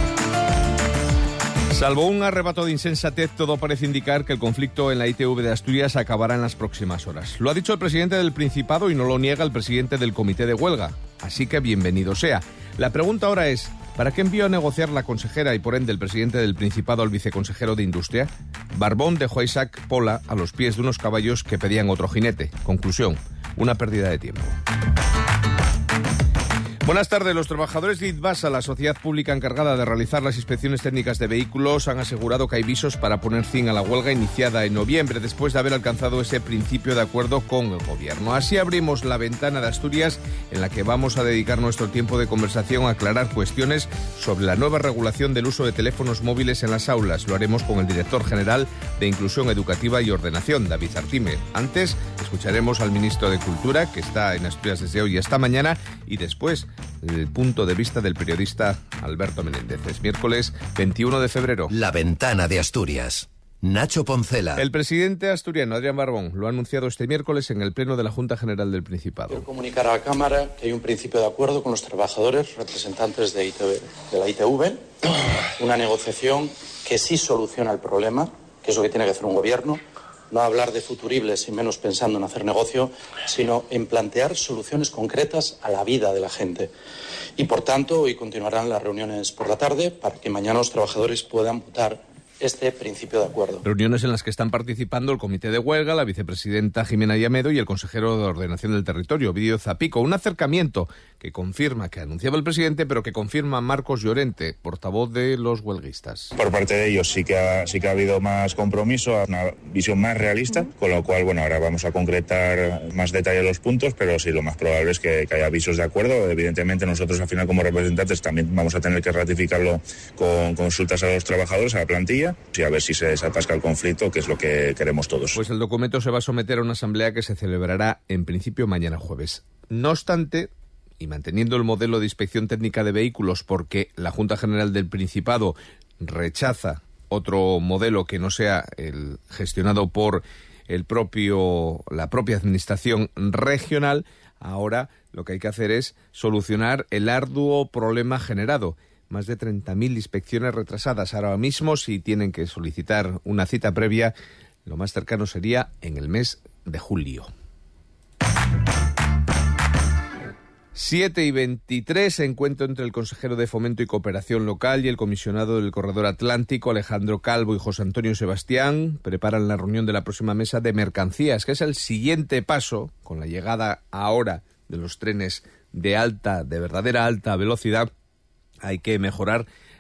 Salvo un arrebato de insensatez, todo parece indicar que el conflicto en la ITV de Asturias acabará en las próximas horas. Lo ha dicho el presidente del Principado y no lo niega el presidente del Comité de Huelga. Así que bienvenido sea. La pregunta ahora es, ¿para qué envió a negociar la consejera y por ende el presidente del Principado al viceconsejero de Industria? Barbón dejó a Isaac Pola a los pies de unos caballos que pedían otro jinete. Conclusión, una pérdida de tiempo. Buenas tardes. Los trabajadores de IDVASA, la sociedad pública encargada de realizar las inspecciones técnicas de vehículos, han asegurado que hay visos para poner fin a la huelga iniciada en noviembre, después de haber alcanzado ese principio de acuerdo con el gobierno. Así abrimos la ventana de Asturias, en la que vamos a dedicar nuestro tiempo de conversación a aclarar cuestiones sobre la nueva regulación del uso de teléfonos móviles en las aulas. Lo haremos con el director general de Inclusión Educativa y Ordenación, David Artime. Antes, escucharemos al ministro de Cultura, que está en Asturias desde hoy y esta mañana, y después el punto de vista del periodista Alberto Menéndez. Es miércoles 21 de febrero. La ventana de Asturias. Nacho Poncela. El presidente asturiano Adrián Barbón lo ha anunciado este miércoles en el Pleno de la Junta General del Principado. Quiero comunicar a la Cámara que hay un principio de acuerdo con los trabajadores representantes de, ITV, de la ITV, una negociación que sí soluciona el problema, que es lo que tiene que hacer un gobierno, no hablar de futuribles y menos pensando en hacer negocio, sino en plantear soluciones concretas a la vida de la gente. Y por tanto, hoy continuarán las reuniones por la tarde para que mañana los trabajadores puedan votar este principio de acuerdo. Reuniones en las que están participando el Comité de Huelga, la vicepresidenta Jimena Yamedo y el consejero de Ordenación del Territorio, Vidio Zapico. Un acercamiento que confirma, que anunciaba el presidente, pero que confirma Marcos Llorente, portavoz de los huelguistas. Por parte de ellos sí que ha, sí que ha habido más compromiso, una visión más realista, con lo cual, bueno, ahora vamos a concretar más detalle los puntos, pero sí, lo más probable es que, que haya avisos de acuerdo. Evidentemente, nosotros al final como representantes también vamos a tener que ratificarlo con consultas a los trabajadores, a la plantilla y a ver si se desatasca el conflicto, que es lo que queremos todos. Pues el documento se va a someter a una asamblea que se celebrará en principio mañana jueves. No obstante, y manteniendo el modelo de inspección técnica de vehículos porque la Junta General del Principado rechaza otro modelo que no sea el gestionado por el propio la propia administración regional, ahora lo que hay que hacer es solucionar el arduo problema generado más de 30.000 inspecciones retrasadas. Ahora mismo, si tienen que solicitar una cita previa, lo más cercano sería en el mes de julio. 7 y 23, encuentro entre el consejero de Fomento y Cooperación Local y el comisionado del Corredor Atlántico, Alejandro Calvo y José Antonio Sebastián, preparan la reunión de la próxima mesa de mercancías, que es el siguiente paso, con la llegada ahora de los trenes de alta, de verdadera alta velocidad, hay que mejorar